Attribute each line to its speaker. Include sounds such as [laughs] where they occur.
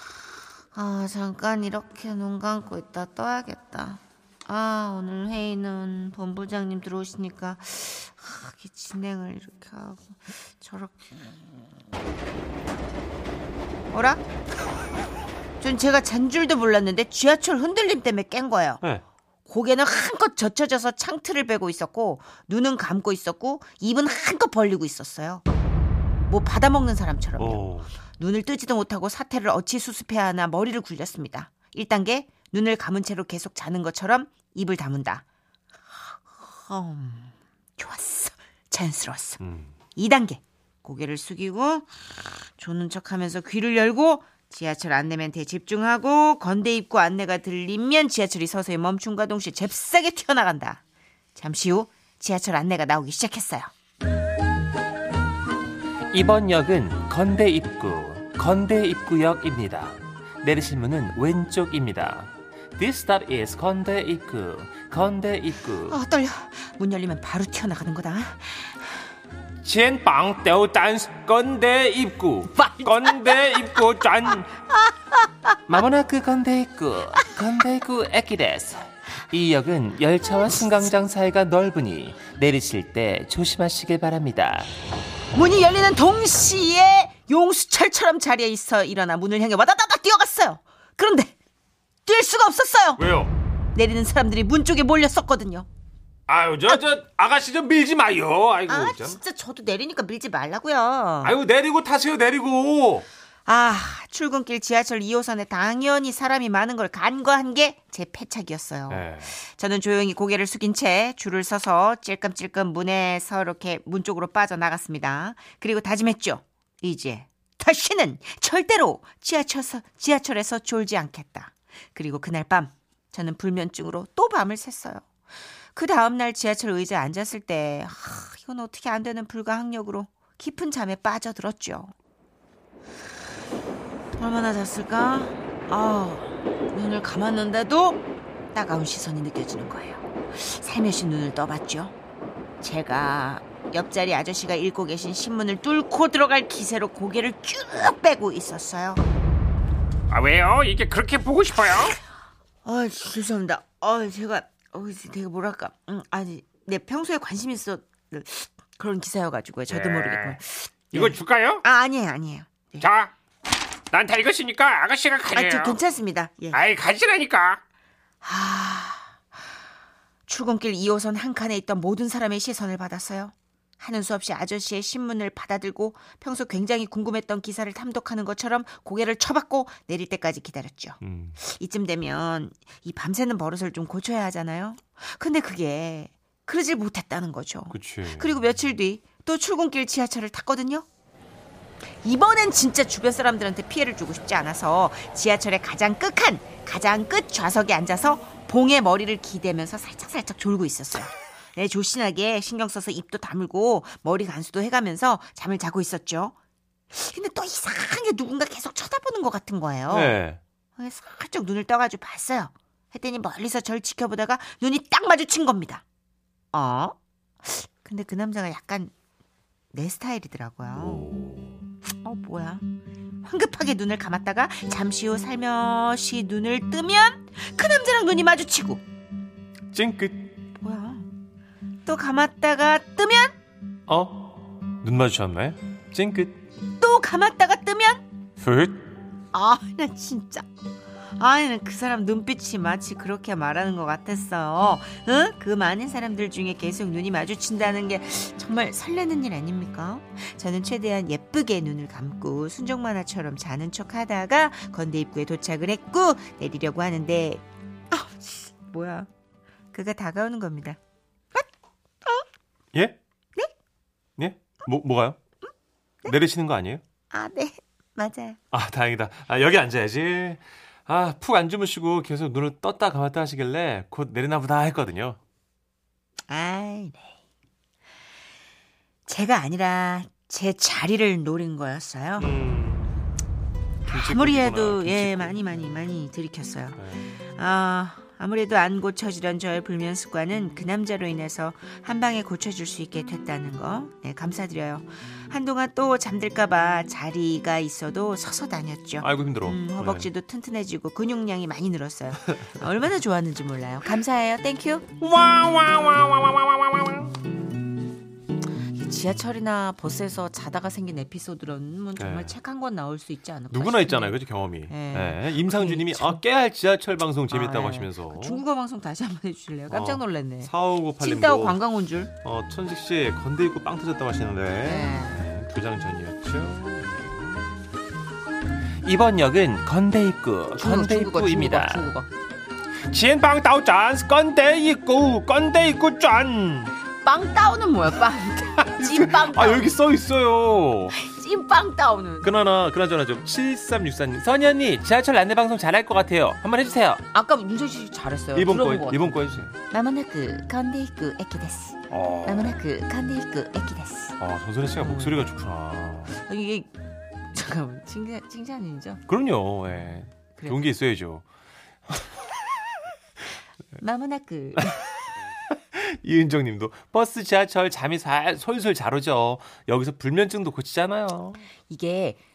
Speaker 1: 아, 잠깐 이렇게 눈 감고 있다 떠야겠다. 아, 오늘 회의는 본부장님 들어오시니까 아, 이게 진행을 이렇게 하고 저렇게. 어라? 전 제가 잔 줄도 몰랐는데 지하철 흔들림 때문에 깬 거예요.
Speaker 2: 네.
Speaker 1: 고개는 한껏 젖혀져서 창틀을 베고 있었고 눈은 감고 있었고 입은 한껏 벌리고 있었어요. 뭐 받아먹는 사람처럼요.
Speaker 2: 오.
Speaker 1: 눈을 뜨지도 못하고 사태를 어찌 수습해야 하나 머리를 굴렸습니다. 1단계 눈을 감은 채로 계속 자는 것처럼 입을 다문다. 음, 좋았어. 자연스러웠어.
Speaker 2: 음.
Speaker 1: 2단계 고개를 숙이고 조는 척하면서 귀를 열고 지하철 안내멘트에 집중하고 건대 입구 안내가 들리면 지하철이 서서히 멈춤과 동시에 잽싸게 튀어나간다. 잠시 후 지하철 안내가 나오기 시작했어요.
Speaker 2: 이번 역은 건대 입구, 건대 입구역입니다. 내리실 문은 왼쪽입니다. This stop is 건대 입구, 건대 입구.
Speaker 1: 아 떨려. 문 열리면 바로 튀어나가는 거다.
Speaker 2: 젠빵 떼우 댄스 건대 입구, 건대 입구 짠. 마모나크 그 건대 입구, 건대 입구 에키데스. 이 역은 열차와 승강장 사이가 넓으니 내리실 때 조심하시길 바랍니다.
Speaker 1: 문이 열리는 동시에 용수철처럼 자리에 있어 일어나 문을 향해 와다다닥 뛰어갔어요. 그런데 뛸 수가 없었어요.
Speaker 2: 왜요?
Speaker 1: 내리는 사람들이 문 쪽에 몰렸었거든요.
Speaker 2: 아유 저 저 아가씨 좀 밀지 마요. 아이고
Speaker 1: 아
Speaker 2: 참.
Speaker 1: 진짜 저도 내리니까 밀지 말라고요.
Speaker 2: 뭐 아유 내리고 타세요 내리고.
Speaker 1: 아 출근길 지하철 2호선에 당연히 사람이 많은 걸 간과한 게 제 패착이었어요.
Speaker 2: 예,
Speaker 1: 저는 조용히 고개를 숙인 채 줄을 서서 찔끔찔끔 문에서 이렇게 문 쪽으로 빠져나갔습니다. 그리고 다짐했죠. 이제 다시는 절대로 지하철에서, 지하철에서 졸지 않겠다. 그리고 그날 밤 저는 불면증으로 또 밤을 샜어요. 그 다음날 지하철 의자에 앉았을 때 아, 이건 어떻게 안 되는 불가항력으로 깊은 잠에 빠져들었죠. 얼마나 잤을까? 아, 눈을 감았는데도 따가운 시선이 느껴지는 거예요. 살며시 눈을 떠봤죠. 제가 옆자리 아저씨가 읽고 계신 신문을 뚫고 들어갈 기세로 고개를 쭉 빼고 있었어요.
Speaker 3: 아 왜요? 이게 그렇게 보고 싶어요?
Speaker 1: 아, 죄송합니다. 아, 제가 어, 되게 뭐랄까, 음, 아니, 네 평소에 관심 있어 그런 기사여가지고요. 저도
Speaker 3: 네.
Speaker 1: 모르겠고.
Speaker 3: 이거 줄까요?
Speaker 1: 아, 아니에요, 아니에요. 예.
Speaker 3: 자, 난 다 읽었으니까 아가씨가
Speaker 1: 아,
Speaker 3: 가세요.
Speaker 1: 저 괜찮습니다. 예.
Speaker 3: 아이 가지라니까.
Speaker 1: 출근길 2호선 한 칸에 있던 모든 사람의 시선을 받았어요. 하는 수 없이 아저씨의 신문을 받아들고 평소 굉장히 궁금했던 기사를 탐독하는 것처럼 고개를 쳐박고 내릴 때까지 기다렸죠.
Speaker 2: 음,
Speaker 1: 이쯤 되면 이 밤새는 버릇을 좀 고쳐야 하잖아요. 근데 그게 그러질 못했다는 거죠.
Speaker 2: 그치.
Speaker 1: 그리고 며칠 뒤 또 출근길 지하철을 탔거든요. 이번엔 진짜 주변 사람들한테 피해를 주고 싶지 않아서 지하철의 가장 끝칸, 가장 끝 좌석에 앉아서 봉의 머리를 기대면서 살짝살짝 졸고 있었어요. 네, 조신하게 신경 써서 입도 다물고 머리 간수도 해가면서 잠을 자고 있었죠. 근데 또 이상하게 누군가 계속 쳐다보는 것 같은 거예요.
Speaker 2: 네.
Speaker 1: 그래서 살짝 눈을 떠가지고 봤어요. 했더니 멀리서 절 지켜보다가 눈이 딱 마주친 겁니다. 어? 근데 그 남자가 약간 내 스타일이더라고요. 어, 뭐야? 황급하게 눈을 감았다가 잠시 후 살며시 눈을 뜨면 그 남자랑 눈이 마주치고
Speaker 2: 찡긋.
Speaker 1: 뭐야? 또 감았다가 뜨면
Speaker 2: 어? 눈 마주쳤네. 찡긋.
Speaker 1: 또 감았다가 뜨면
Speaker 2: 풋.
Speaker 1: 아, [laughs] 나 진짜. 아니, 나그 사람 눈빛이 마치 그렇게 말하는 것 같았어요. 응? 그 많은 사람들 중에 계속 눈이 마주친다는 게 정말 설레는 일 아닙니까? 저는 최대한 예쁘게 눈을 감고 순정 만화처럼 자는 척 하다가 건대 입구에 도착을 했고 내리려고 하는데, 아, 씨, 뭐야. 그가 다가오는 겁니다.
Speaker 2: 예? 네? 예? 뭐 뭐가요?
Speaker 1: 네?
Speaker 2: 내리시는 거 아니에요?
Speaker 1: 아, 네. 맞아요.
Speaker 2: 아 다행이다. 아 여기 앉아야지. 아 푹 안 주무시고 계속 눈을 떴다 감았다 하시길래 곧 내리나 보다 했거든요.
Speaker 1: 아이, 네. 제가 아니라 제 자리를 노린 거였어요.
Speaker 2: 음. 김칫국이구나,
Speaker 1: 아무리 해도 예
Speaker 2: 김칫국.
Speaker 1: 많이 많이 많이 들이켰어요.
Speaker 2: 네.
Speaker 1: 아 아무래도 안 고쳐지던 저의 불면 습관은 그 남자로 인해서 한 방에 고쳐줄 수 있게 됐다는 거 네, 감사드려요. 한동안 또 잠들까봐 자리가 있어도 서서 다녔죠.
Speaker 2: 아이고 힘들어.
Speaker 1: 음, 허벅지도 튼튼해지고 근육량이 많이 늘었어요. 아, 얼마나 좋았는지 몰라요. 감사해요. 땡큐. 이 지하철이나 버스에서 자다가 생긴 에피소드로는 뭐
Speaker 2: 네.
Speaker 1: 정말 책 한 권 나올 수 있지 않을까?
Speaker 2: 누구나
Speaker 1: 싶은데.
Speaker 2: 있잖아요, 그죠 경험이.
Speaker 1: 네.
Speaker 2: 네, 임상준님이
Speaker 1: 그게 참-
Speaker 2: 아 깨알 지하철 방송 재밌다고
Speaker 1: 아, 예.
Speaker 2: 하시면서
Speaker 1: 중국어 방송 다시 한번 해주실래요? 깜짝
Speaker 2: 어.
Speaker 1: 놀랐네. 칭다오
Speaker 2: 4598님도
Speaker 1: 관광 온 줄.
Speaker 2: 어, 천식 씨 건대 입고 빵 터졌다고 하시는데
Speaker 1: 네.
Speaker 2: 두 장 전이었죠. 이번 역은 건대 입구,
Speaker 1: 중국,
Speaker 2: 건대
Speaker 1: 중국어,
Speaker 2: 입구입니다.
Speaker 1: 중국어, 중국어.
Speaker 2: 진방 다오잔 건대 입구, 건대 입구 짠.
Speaker 1: 빵 따오는 뭐야?
Speaker 2: [laughs]
Speaker 1: 빵. 찐빵
Speaker 2: 아
Speaker 1: 따오.
Speaker 2: 여기 써 있어요.
Speaker 1: 찐빵 따오는.
Speaker 2: 그나나 그나저나 좀 7364님 선희 언니 지하철 안내 방송 잘할 것 같아요. 한번 해주세요.
Speaker 1: 아까 문선 씨 잘했어요.
Speaker 2: 일본
Speaker 1: 들어본
Speaker 2: 거
Speaker 1: 것
Speaker 2: 일본 거 해주세요.
Speaker 1: 같아요. 마모나크 건데이쿠 에키데스.
Speaker 2: 어.
Speaker 1: 마모나크 건데이쿠 에키데스.
Speaker 2: 아 전선혜
Speaker 1: 음.
Speaker 2: 씨가 목소리가 좋구나.
Speaker 1: 아, 이게 잠깐만 칭찬 칭찬이죠?
Speaker 2: 그럼요. 예.
Speaker 1: 그래요.
Speaker 2: 좋은 게 있어야죠. [laughs]
Speaker 1: 마모나크 그
Speaker 2: 이은정 님도 버스 지하철 잠이 살 솔솔 잘 오죠. 여기서 불면증도 고치잖아요.
Speaker 1: 이게